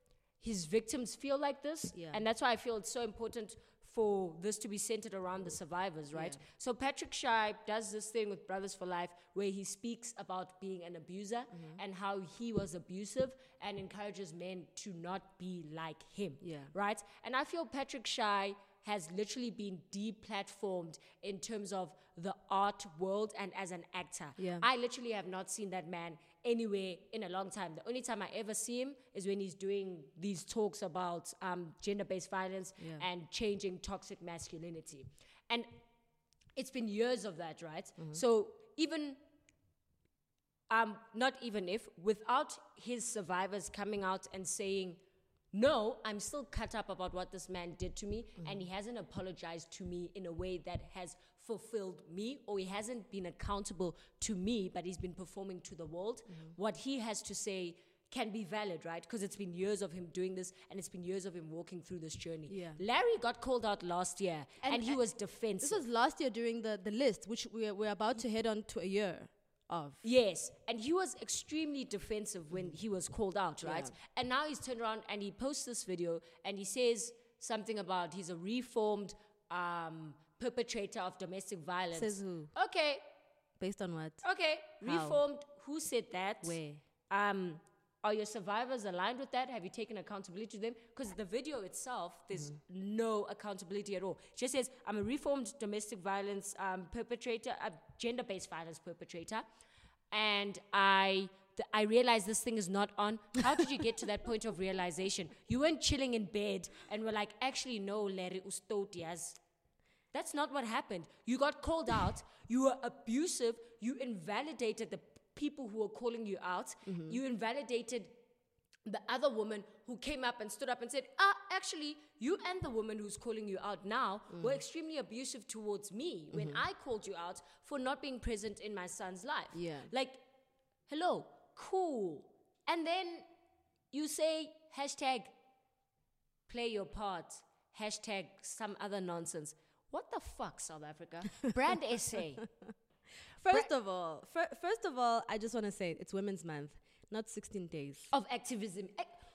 his victims feel like this. Yeah. And that's why I feel it's so important for this to be centered around the survivors, right? Yeah. So Patrick Shibe does this thing with Brothers for Life where he speaks about being an abuser Mm-hmm. and how he was abusive and encourages men to not be like him. Yeah. Right? And I feel Patrick Shy has literally been deplatformed in terms of the art world and as an actor. Yeah. I literally have not seen that man anywhere in a long time. The only time I ever see him is when he's doing these talks about um, gender based violence Yeah. and changing toxic masculinity. And it's been years of that, right? Mm-hmm. So even um, not even if, without his survivors coming out and saying, no, I'm still cut up about what this man did to me, Mm-hmm. and he hasn't apologized to me in a way that has fulfilled me, or he hasn't been accountable to me, but he's been performing to the world. Mm-hmm. What he has to say can be valid, right? Because it's been years of him doing this, and it's been years of him walking through this journey. Yeah. Larry got called out last year, and, And- he and- was This defensive. was last year during the the list, which we're we're about to head on to a year of. Yes, and he was extremely defensive when he was called out, right? Yeah. And now he's turned around and he posts this video and he says something about he's a reformed um, perpetrator of domestic violence. Says who? Okay, Based on what? okay, How? reformed. Who said that? Where? Um, are your survivors aligned with that? Have you taken accountability to them? Because the video itself, there's no accountability at all. It just says, I'm a reformed domestic violence um, perpetrator, a gender based violence perpetrator. And I. th- I realize this thing is not on. How did you get to that point of realization? You weren't chilling in bed and were like, actually, no, Larry Ustotias. That's not what happened. You got called out. You were abusive. You invalidated the people who were calling you out. You invalidated the other woman who came up and stood up and said, ah, actually, you and the woman who's calling you out now were extremely abusive towards me when I called you out for not being present in my son's life. Yeah. Like, hello, cool. And then you say, hashtag play your part, hashtag some other nonsense. What the fuck, South Africa? Brand essay. First of all, fir- first of all, I just want to say it's Women's Month. not 16 days. of activism. Eh,